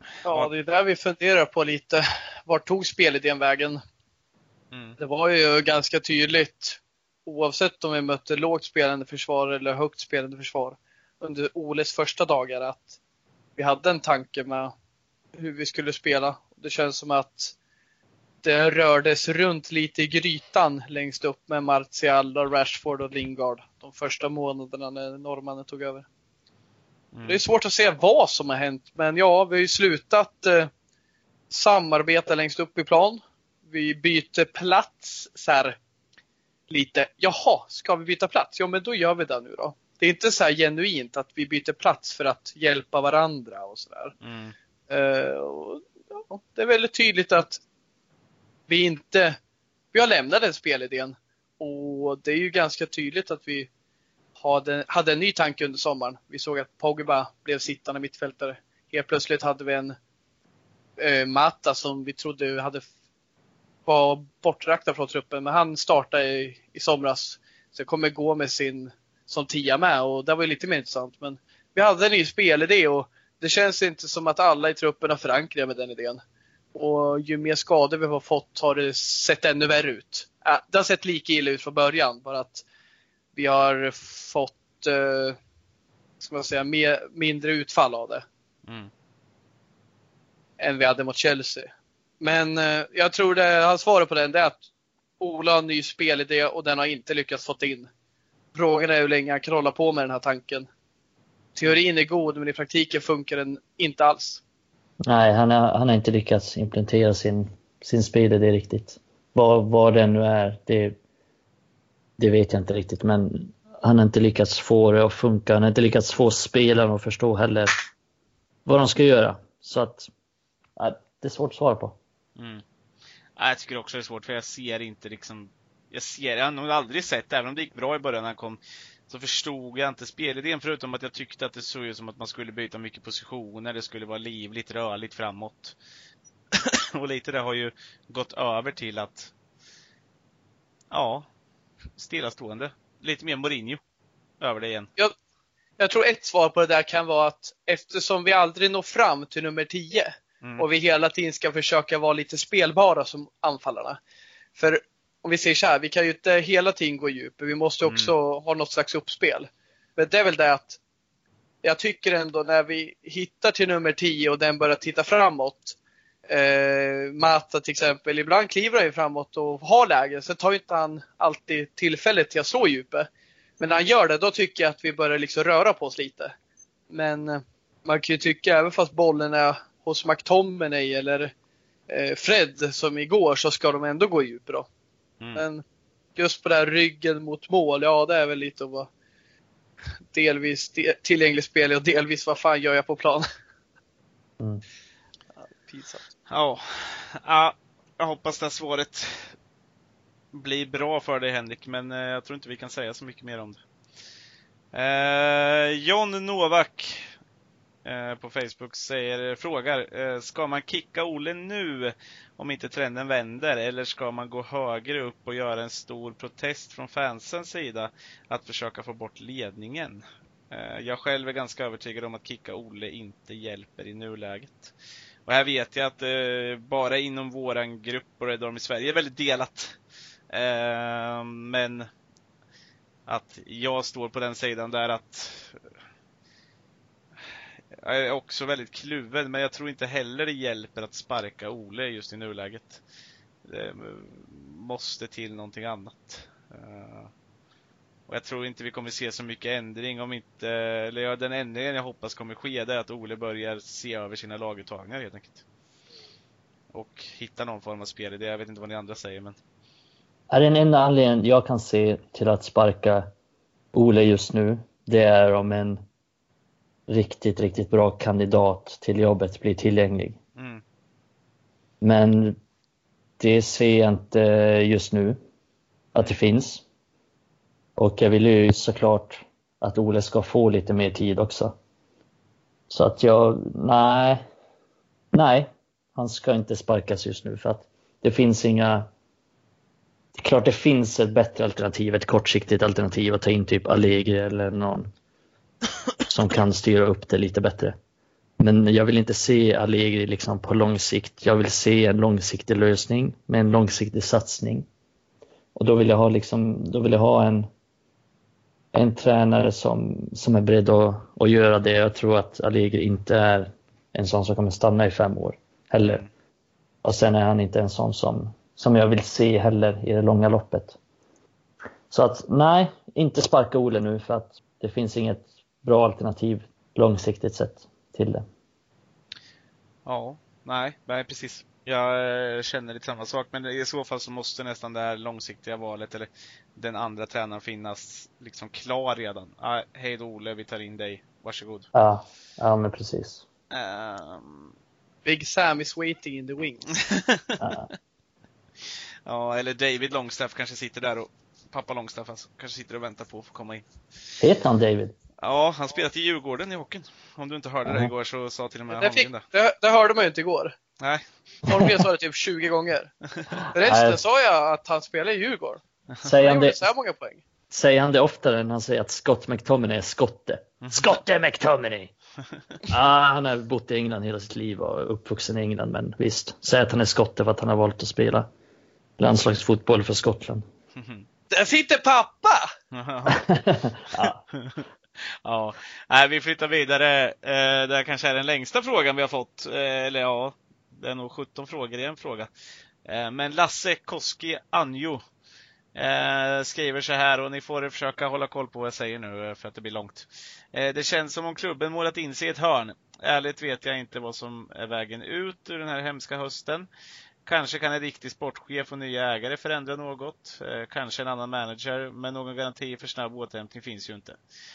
Ja, det är där vi funderar på lite. Vart tog spelidén vägen? Mm. Det var ju ganska tydligt, oavsett om vi mötte lågt spelande försvar eller högt spelande försvar, under Oles första dagar att vi hade en tanke med hur vi skulle spela. Det känns som att det rördes runt lite i grytan längst upp med Martial, och Rashford och Lingard de första månaderna när norrmannen tog över. Mm. Det är svårt att se vad som har hänt, men ja, vi har ju slutat eh, samarbeta längst upp i plan. Vi byter plats så här lite. Jaha, ska vi byta plats? Ja, men då gör vi det nu då. Det är inte så här genuint att vi byter plats för att hjälpa varandra och sådär. Mm. Eh, och, ja, det är väldigt tydligt att vi inte, vi har lämnat den spelidén. Och det är ju ganska tydligt att vi hade, hade en ny tanke under sommaren. Vi såg att Pogba blev sittande mittfältare. Helt plötsligt hade vi en eh, Mata som vi trodde hade var bortraktad från truppen, men han startade i, i somras. Så kommer gå med sin som tia med och det var ju lite mer intressant. Men vi hade en ny spelidé och det känns inte som att alla i truppen har förankrat med den idén. Och ju mer skador vi har fått har det sett ännu värre ut. Äh, det har sett lika illa ut från början, bara att vi har fått eh, ska man säga, mer, mindre utfall av det Mm. än vi hade mot Chelsea. Men eh, jag tror det, han svarar på den, det är att Ola har en ny spelidé och den har inte lyckats få in. Frågan är hur länge han kan hålla på med den här tanken. Teorin är god, men i praktiken funkar den inte alls. Nej, han har, han har inte lyckats implementera sin, sin spelidé riktigt. Vad, vad det nu är, det, det vet jag inte riktigt. Men han har inte lyckats få det att funka. Han har inte lyckats få spelarna att förstå heller vad de ska göra. Så att, ja, det är svårt att svara på. Mm. Ja, Jag tycker också det är svårt för jag ser inte liksom Jag ser, jag har nog aldrig sett, även om det gick bra i början när han kom Så förstod jag inte spelidén förutom att jag tyckte att det såg ut som att man skulle byta mycket positioner, det skulle vara livligt, rörligt framåt Och lite det har ju gått över till att Ja Stillastående Lite mer Mourinho Över det igen Jag tror ett svar på det där kan vara att eftersom vi aldrig når fram till nummer 10 mm. och vi hela tiden ska försöka vara lite spelbara som anfallarna. För om vi säger så här, vi kan ju inte hela tiden gå djup, vi måste också ha något slags uppspel. Men det är väl det att jag tycker ändå när vi hittar till nummer 10 och den börjar titta framåt Eh, Mata till exempel, ibland kliver han ju framåt och har läge. Sen tar ju inte han alltid tillfället till att slå djupet. Men när han gör det, då tycker jag att vi börjar liksom röra på oss lite. Men eh, man kan ju tycka, även fast bollen är hos McTominay eller eh, Fred som igår, så ska de ändå gå djup då. Mm. Men just på den här ryggen mot mål, ja det är väl lite att vara delvis de, tillgänglig spel och delvis vad fan gör jag på plan. Mm. Ja, pinsamt. Ja, ja, jag hoppas det här svaret blir bra för dig Henrik, men eh, jag tror inte vi kan säga så mycket mer om det. Eh, John Novak Eh, på Facebook säger, frågar, eh, ska man kicka Ole nu om inte trenden vänder eller ska man gå högre upp och göra en stor protest från fansens sida att försöka få bort ledningen? Eh, jag själv är ganska övertygad om att kicka Ole inte hjälper i nuläget. Och här vet jag att bara inom våran grupp och Red Army Sverige är väldigt delat. Men att jag står på den sidan där att jag är också väldigt kluven, men jag tror inte heller det hjälper att sparka Ole just i nuläget. Det måste till någonting annat. Eh, och jag tror inte vi kommer se så mycket ändring om inte, eller ja, den ändringen jag hoppas kommer ske det är att Ole börjar se över sina laguttagningar helt enkelt. Och hitta någon form av spelidé. Jag vet inte vad ni andra säger men. Är den enda anledningen jag kan se till att sparka Ole just nu, det är om en riktigt, riktigt bra kandidat till jobbet blir tillgänglig. Mm. Men det ser jag inte just nu att det finns. Och jag vill ju såklart att Ole ska få lite mer tid också. Så att jag, nej, nej, han ska inte sparkas just nu för att det finns inga det är klart det finns ett bättre alternativ, ett kortsiktigt alternativ att ta in typ Allegri eller någon som kan styra upp det lite bättre. Men jag vill inte se Allegri liksom på lång sikt. Jag vill se en långsiktig lösning med en långsiktig satsning. Och då vill jag ha, liksom, då vill jag ha en, en tränare som, som är beredd att, att göra det. Jag tror att Allegri inte är en sån som kommer stanna i fem år heller. Och sen är han inte en sån som, som jag vill se heller i det långa loppet. Så att nej, inte sparka Ole nu för att det finns inget bra alternativ långsiktigt sett till det. Ja, nej, nej precis. Jag eh, känner lite samma sak, men i så fall så måste nästan det här långsiktiga valet eller den andra tränaren finnas liksom klar redan. Ah, Hej då Ole, vi tar in dig. Varsågod. Ja, ja men precis. Um... Big Sam is waiting in the wings. Ja. ja, eller David Longstaff kanske sitter där och pappa Longstaff alltså, kanske sitter och väntar på att få komma in. Heter han David? Ja, han spelat i Djurgården i hockeyn. Om du inte hörde det igår så sa till och med Det, fick, det. det, det hörde man ju inte igår. Nej. Holmgren sa det typ 20 gånger. Resten sa jag att han spelar i Djurgården. Säger Han det, så här många poäng. säger han det oftare än han säger att Scott McTominay är skotte? Skotte McTominay! ah, han har bott i England hela sitt liv och är uppvuxen i England, men visst. Säg att han är skotte för att han har valt att spela landslagsfotboll för Skottland. Där sitter pappa! ja. ja, nej, vi flyttar vidare. Eh, det här kanske är den längsta frågan vi har fått. Eh, eller ja, det är nog 17 frågor i en fråga. Eh, men Lasse Koski Anjo eh, skriver så här och ni får försöka hålla koll på vad jag säger nu för att det blir långt. Eh, Det känns som om klubben målat in sig i ett hörn. Ärligt vet jag inte vad som är vägen ut ur den här hemska hösten. Kanske kan en riktig sportchef och nya ägare förändra något. Eh, kanske en annan manager, men någon garanti för snabb återhämtning finns ju inte.